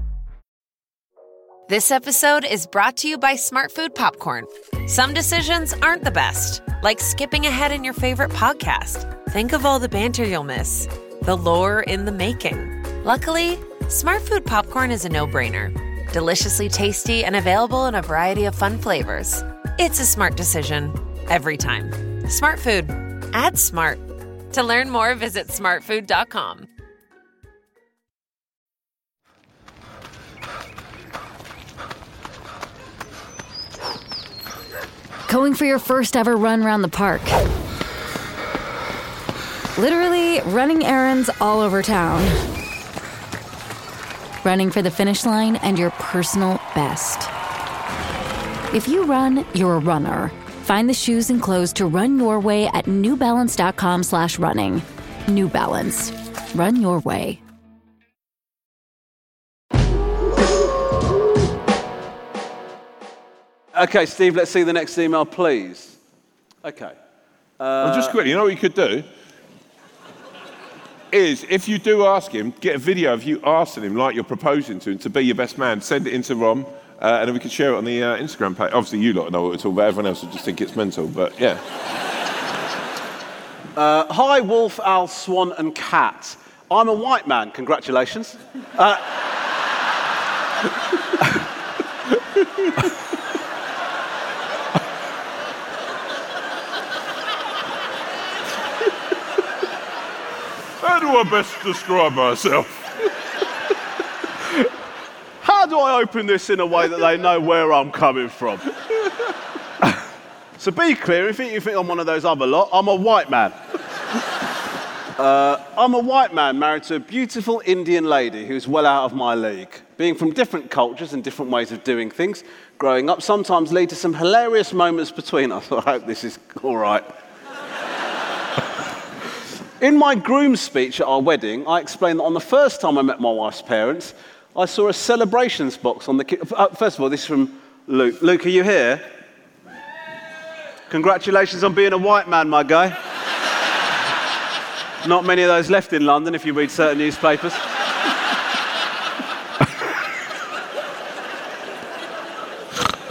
This episode is brought to you by Smartfood Popcorn. Some decisions aren't the best, like skipping ahead in your favorite podcast. Think of all the banter you'll miss, the lore in the making. Luckily, Smartfood Popcorn is a no brainer. Deliciously tasty and available in a variety of fun flavors. It's a smart decision every time. Smart Food. Add smart. To learn more, visit smartfood.com. Going for your first ever run around the park. Literally running errands all over town. Running for the finish line and your personal best. If you run, you're a runner. Find the shoes and clothes to run your way at newbalance.com slash running. New Balance. Run your way. Okay, Steve, let's see the next email, please. Okay. Well, just quickly, you know what you could do? Is if you do ask him, get a video of you asking him, like you're proposing to him, to be your best man, send it into Rom, uh, and then we can share it on the uh, Instagram page. Obviously, you lot know what we're talking about, everyone else will just think it's mental, but yeah. Uh, hi, Wolf, Owl, Swan, and Cat. I'm a white man. Congratulations. do I best describe myself? How do I open this in a way that they know where I'm coming from? so be clear, if you think I'm one of those other lot, I'm a white man. Uh, I'm a white man married to a beautiful Indian lady who's well out of my league. Being from different cultures and different ways of doing things, growing up sometimes lead to some hilarious moments between us. I hope this is all right. In my groom speech at our wedding, I explained that on the first time I met my wife's parents, I saw a celebrations box on the. Ki- uh, first of all, this is from Luke. Luke, are you here? Congratulations on being a white man, my guy. Not many of those left in London if you read certain newspapers.